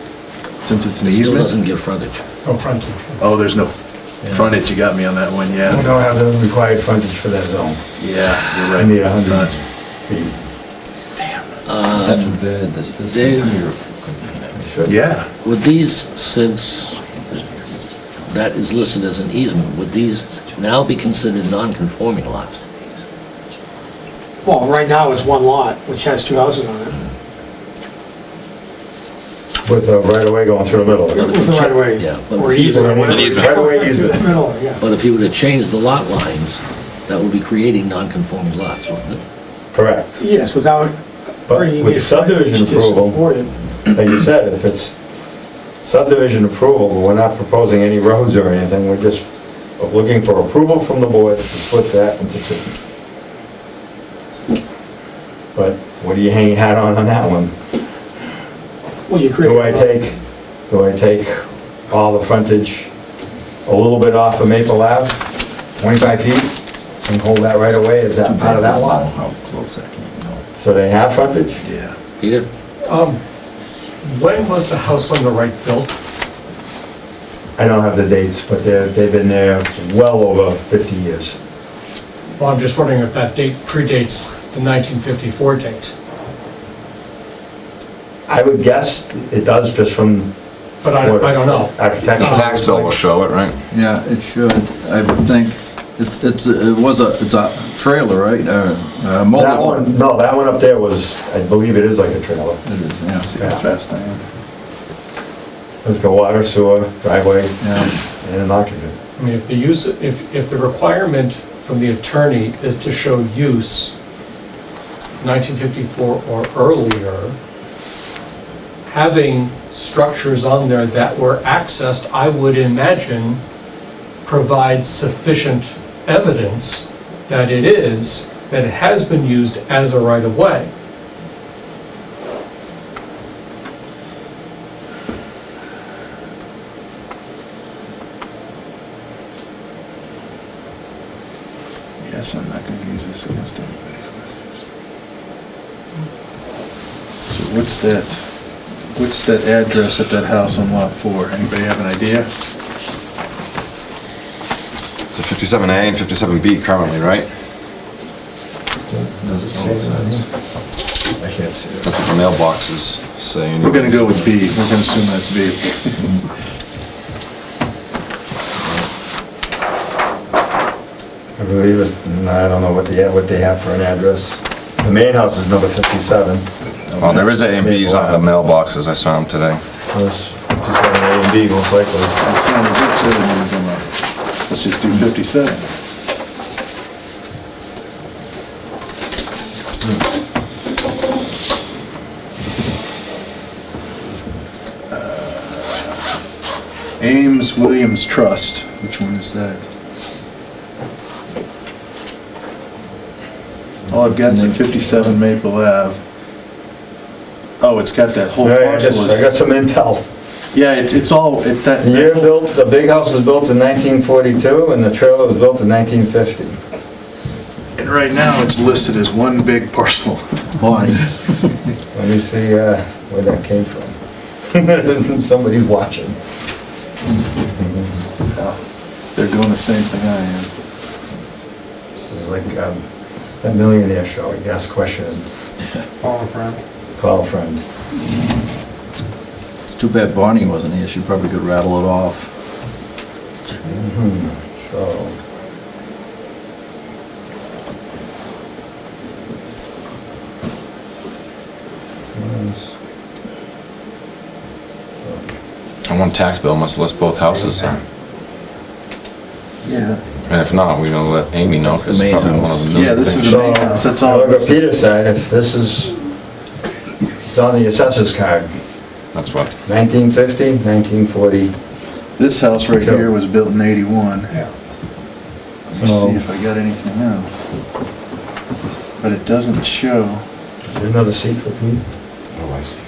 Since it's an It still easement? doesn't give frontage. No frontage. Oh, there's no frontage, you got me on that one, We yeah. don't Oh, have the required frontage for that zone. Yeah, you're I right. need a it's hundred not- feet. Yeah, Would these, since that is listed as an easement, would these now be considered non-conforming lots? Well, right now it's one lot, which has two houses on it. With a right of way going through the middle. of it. It was the right of way. Yeah, but- Or easement. An easement. whatever. Right of way easement. Middle, yeah. But if you were to change the lot lines, that would be creating non-conforming lots, wouldn't it? Correct. Yes, without But bringing with the frontage subdivision to approval- support it. Like you said, if it's subdivision approval, we're not proposing any roads or anything, we're just looking for approval from the board to split that into two. But what do you hang your hat on on that one? Well, you create. Do I take, do I take all the frontage a little bit off of Maple Ave, 25 feet, and hold that right away? Is that part of that lot? how close that can you know? So they have frontage? Yeah. Peter? Um, When was the house on the right built? I don't have the dates, but they're, they've been there well over 50 years. Well, I'm just wondering if that date predates the 1954 date. I would guess it does just from But I, I don't know. architecture. The Tax bill will show it, right? Yeah, it should, I would think. It's, it's, it was a, it's a trailer, right? Uh, a mobile That one, no, that one up there was, I believe it is like a trailer. It is, See yes, how Yeah. fast I am. There's got water, sewer, driveway, yeah. and an occupant. I mean, if the use, if, if the requirement from the attorney is to show use 1954 or earlier, having structures on there that were accessed, I would imagine, provides sufficient evidence that it is, that it has been used as a right-of-way. Yes, I'm not gonna use this against anybody's wishes. So what's that, what's that address at that house on lot four? Anybody have an idea? The 57A and 57B currently, I right? can't see it. That's what the mailboxes say. We're gonna go with B, we're gonna assume that's B. I believe it, and I don't know what they, what they have for an address. The main house is number 57. Well, there is A and Bs on the mailboxes, I saw them today. There's 57 A and B most likely. That sounded good, so I'm gonna come up. Let's just do fifty-seven. Uh, Ames Williams Trust, which one is that? All I've got is a fifty-seven Maple Ave. Oh, it's got that whole All right, I parcel. got- I got is- some intel. Yeah, it's, it's all, it, that. The year built, the big house was built in 1942 and the trailer was built in 1950. And right now, it's listed as one big parcel. Bonnie, Let me see uh, where that came from. Somebody's watching. They're doing the same thing I am. This is like um, that millionaire show, you ask a question, Follow friend. call a friend. it's too bad Bonnie wasn't here, she probably could rattle it off. Mm-hmm. So, And one tax bill must list both houses then. Yeah. And if not, we're gonna let Amy know, That's the because main probably one house. of the Yeah, new this is things. the main house, that's all. I'll go Peter's side, if this is, it's on the assessor's card, That's what, 1950, 1940. This house right here was built in eighty-one. Yeah. Let me see if I got anything else. But it doesn't show. Is there another seat for Pete?